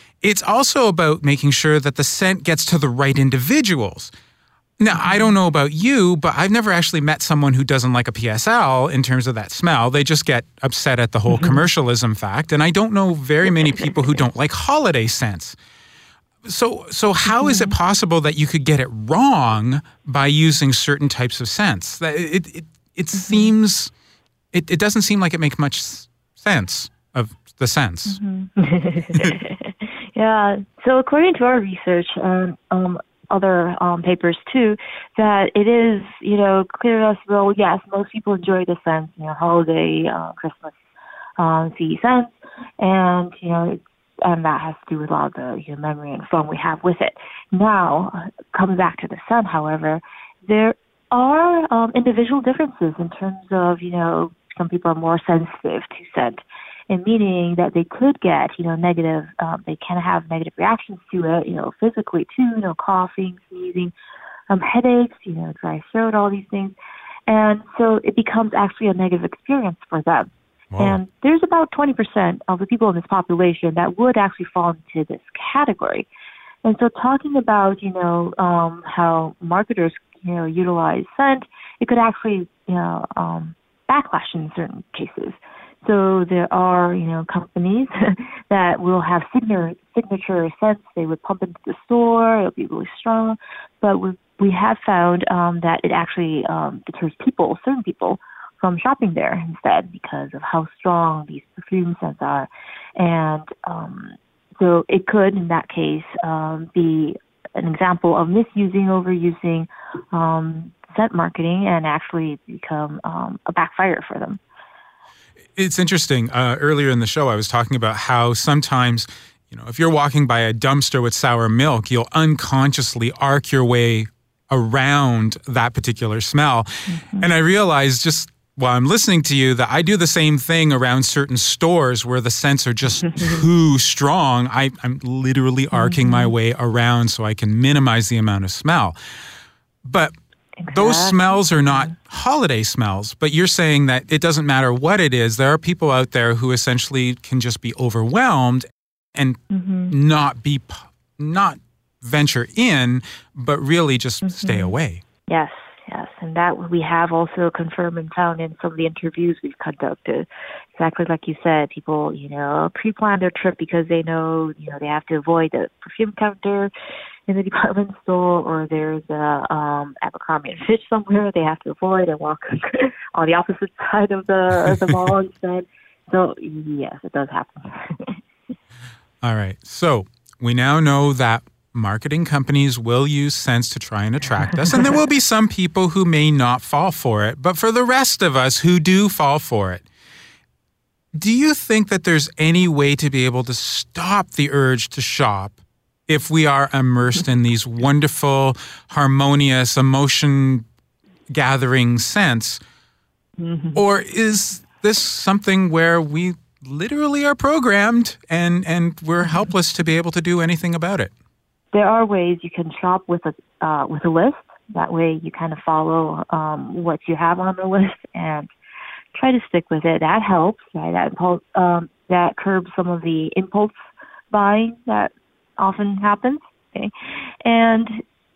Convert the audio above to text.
It's also about making sure that the scent gets to the right individuals. Now, I don't know about you, but I've never actually met someone who doesn't like a PSL in terms of that smell. They just get upset at the whole mm-hmm. commercialism fact. And I don't know very many people who don't like holiday scents. So, so how is it mm-hmm. possible that you could get it wrong by using certain types of scents? It, it, it mm-hmm. seems, it, it doesn't seem like it makes much sense of the sense. Mm-hmm. Yeah. So according to our research and um, other um, papers too, that it is, you know, clear as well. Yes, most people enjoy the scent, you know, holiday, uh, Christmas, um, sea scents, and you know, and that has to do with all the you know, memory and fun we have with it. Now, coming back to the scent, however, there are um, individual differences in terms of, you know, some people are more sensitive to scent and meaning that they could get, you know, negative, um, they can have negative reactions to it, you know, physically too, you know, coughing, sneezing, um, headaches, you know, dry throat, all these things. And so it becomes actually a negative experience for them. Wow. And there's about 20% of the people in this population that would actually fall into this category. And so talking about, you know, um, how marketers, you know, utilize scent, it could actually, you know, um, backlash in certain cases. So there are, you know, companies that will have signature signature scents. They would pump into the store. It'll be really strong, but we we have found um, that it actually um, deters people, certain people, from shopping there instead because of how strong these perfume scents are, and um, so it could, in that case, um, be an example of misusing, overusing um, scent marketing, and actually become um, a backfire for them. It's interesting. Uh, earlier in the show, I was talking about how sometimes, you know, if you're walking by a dumpster with sour milk, you'll unconsciously arc your way around that particular smell. Mm-hmm. And I realized just while I'm listening to you that I do the same thing around certain stores where the scents are just too strong. I, am literally arcing mm-hmm. my way around so I can minimize the amount of smell. But Exactly. Those smells are not holiday smells, but you're saying that it doesn't matter what it is. There are people out there who essentially can just be overwhelmed and mm-hmm. not be not venture in, but really just mm-hmm. stay away. Yes, yes, and that we have also confirmed and found in some of the interviews we've conducted. Exactly like you said, people you know pre-plan their trip because they know you know they have to avoid the perfume counter in the department store or there's a um Abercrombie and Fitch somewhere they have to avoid and walk on the opposite side of the of the mall instead. So yes, it does happen. All right. So we now know that marketing companies will use scents to try and attract us, and there will be some people who may not fall for it. But for the rest of us who do fall for it, do you think that there's any way to be able to stop the urge to shop if we are immersed in these wonderful, harmonious, emotion gathering scents? Mm-hmm. Or is this something where we literally are programmed and, and we're mm-hmm. helpless to be able to do anything about it? There are ways you can shop with a uh, with a list. That way, you kind of follow um, what you have on the list and try to stick with it. That helps, right? That impulse, um, that curbs some of the impulse buying that often happens. Okay, and